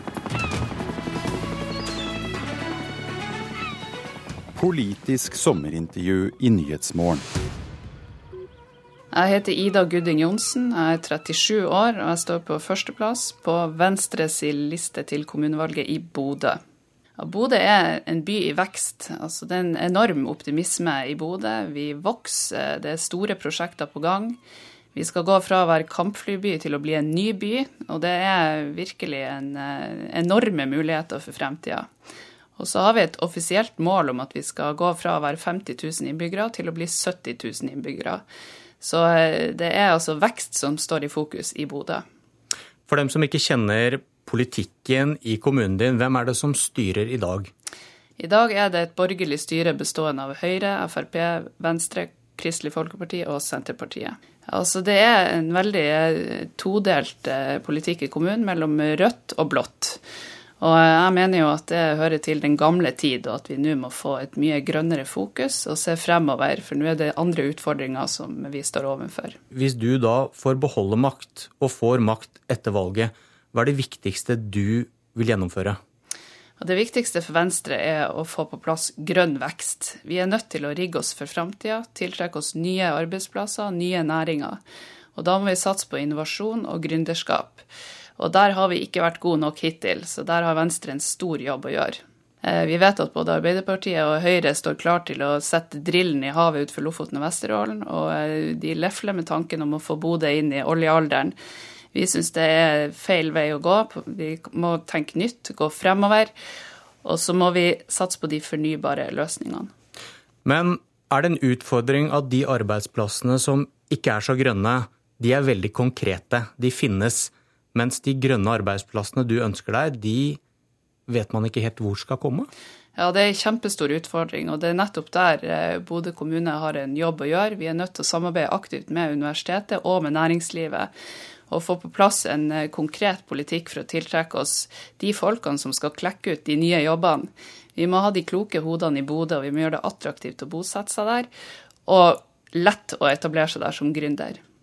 Politisk sommerintervju i Nyhetsmorgen. Jeg heter Ida Gudding Johnsen, jeg er 37 år og jeg står på førsteplass på Venstres liste til kommunevalget i Bodø. Bodø er en by i vekst. altså Det er en enorm optimisme i Bodø. Vi vokser, det er store prosjekter på gang. Vi skal gå fra å være kampflyby til å bli en ny by, og det er virkelig en, eh, enorme muligheter for fremtida. Og så har vi et offisielt mål om at vi skal gå fra å være 50 000 innbyggere til å bli 70 000 innbyggere. Så eh, det er altså vekst som står i fokus i Bodø. For dem som ikke kjenner politikken i kommunen din, hvem er det som styrer i dag? I dag er det et borgerlig styre bestående av Høyre, Frp, Venstre, Kristelig Folkeparti og Senterpartiet. Altså det er en veldig eh, todelt eh, politikk i kommunen mellom rødt og blått. Og jeg mener jo at det hører til den gamle tid, og at vi nå må få et mye grønnere fokus og se fremover, for nå er det andre utfordringer som vi står overfor. Hvis du da får beholde makt, og får makt etter valget, hva er det viktigste du vil gjennomføre? Det viktigste for Venstre er å få på plass grønn vekst. Vi er nødt til å rigge oss for framtida, tiltrekke oss nye arbeidsplasser, nye næringer. Og da må vi satse på innovasjon og gründerskap. Og der har vi ikke vært gode nok hittil, så der har Venstre en stor jobb å gjøre. Eh, vi vet at både Arbeiderpartiet og Høyre står klar til å sette drillen i havet utenfor Lofoten og Vesterålen, og eh, de lefler med tanken om å få Bodø inn i oljealderen. Vi syns det er feil vei å gå. Vi må tenke nytt, gå fremover. Og så må vi satse på de fornybare løsningene. Men er det en utfordring at de arbeidsplassene som ikke er så grønne, de er veldig konkrete. De finnes. Mens de grønne arbeidsplassene du ønsker deg, de vet man ikke helt hvor skal komme? Ja, det er en kjempestor utfordring, og det er nettopp der eh, Bodø kommune har en jobb å gjøre. Vi er nødt til å samarbeide aktivt med universitetet og med næringslivet. Og få på plass en eh, konkret politikk for å tiltrekke oss de folkene som skal klekke ut de nye jobbene. Vi må ha de kloke hodene i Bodø, og vi må gjøre det attraktivt å bosette seg der. Og lett å etablere seg der som gründer.